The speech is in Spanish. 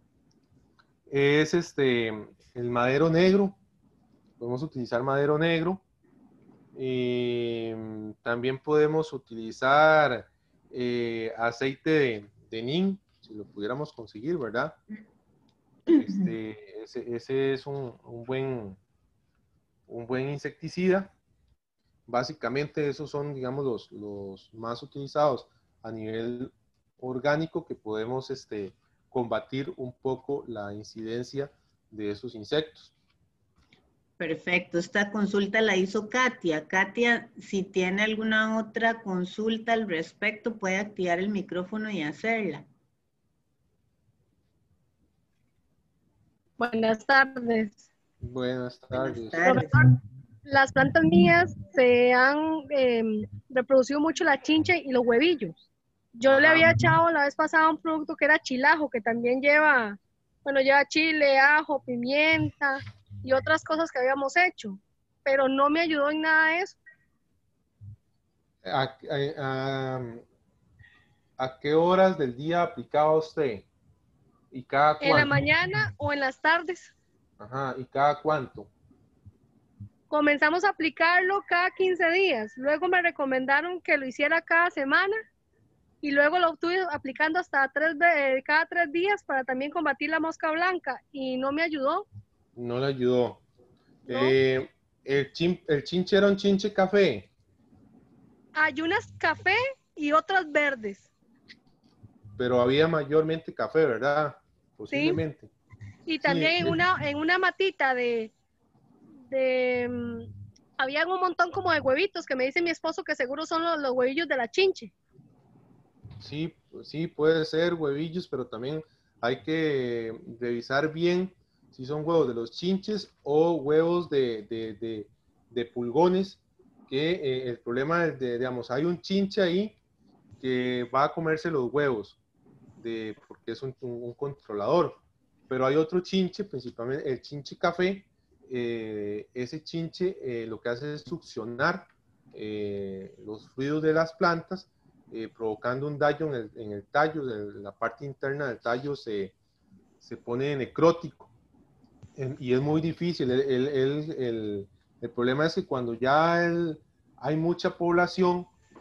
es este, el madero negro podemos utilizar madero negro. Mm, también podemos utilizar eh, aceite de, de NIN, si lo pudiéramos conseguir, ¿verdad? Este, ese, es un, buen, un buen insecticida. Básicamente esos son, digamos, los, los más utilizados a nivel orgánico que podemos este, combatir un poco la incidencia de esos insectos. Perfecto, esta consulta la hizo Katia. Katia, si tiene alguna otra consulta al respecto, puede activar el micrófono y hacerla. Buenas tardes. Buenas tardes. las plantas mías se han em, reproducido mucho la chinche y los huevillos. Yo le había echado la vez pasada un producto que era chilajo, que también lleva, bueno, lleva chile, ajo, pimienta, y otras cosas que habíamos hecho, pero no me ayudó en nada de eso. ¿A, qué horas del día aplicaba usted? ¿Y cada En la mañana o en las tardes. Ajá, ¿y cada cuánto? Comenzamos a aplicarlo cada 15 días. Luego me recomendaron que lo hiciera cada semana y luego lo estuve aplicando hasta tres, cada tres días para también combatir la mosca blanca y no me ayudó. No le ayudó. Eh, el, chinche era un chinche café. Hay unas café y otras verdes. Pero había mayormente café, ¿verdad? Posiblemente. Y también en, una, en una matita de, de mm, había un montón como de huevitos que me dice mi esposo que seguro son los, los huevillos de la chinche. Sí, sí, puede ser huevillos, pero también hay que revisar bien si son huevos de los chinches o huevos de, pulgones, que eh, el problema es de, digamos, hay un chinche ahí que va a comerse los huevos, de, porque es un, controlador, pero hay otro chinche, principalmente el chinche café, eh, ese chinche eh, lo que hace es succionar los fluidos de las plantas, provocando un daño en el, en el tallo, la parte interna del tallo se, se pone necrótico y es muy difícil. El, el, el, problema es que cuando ya hay mucha población,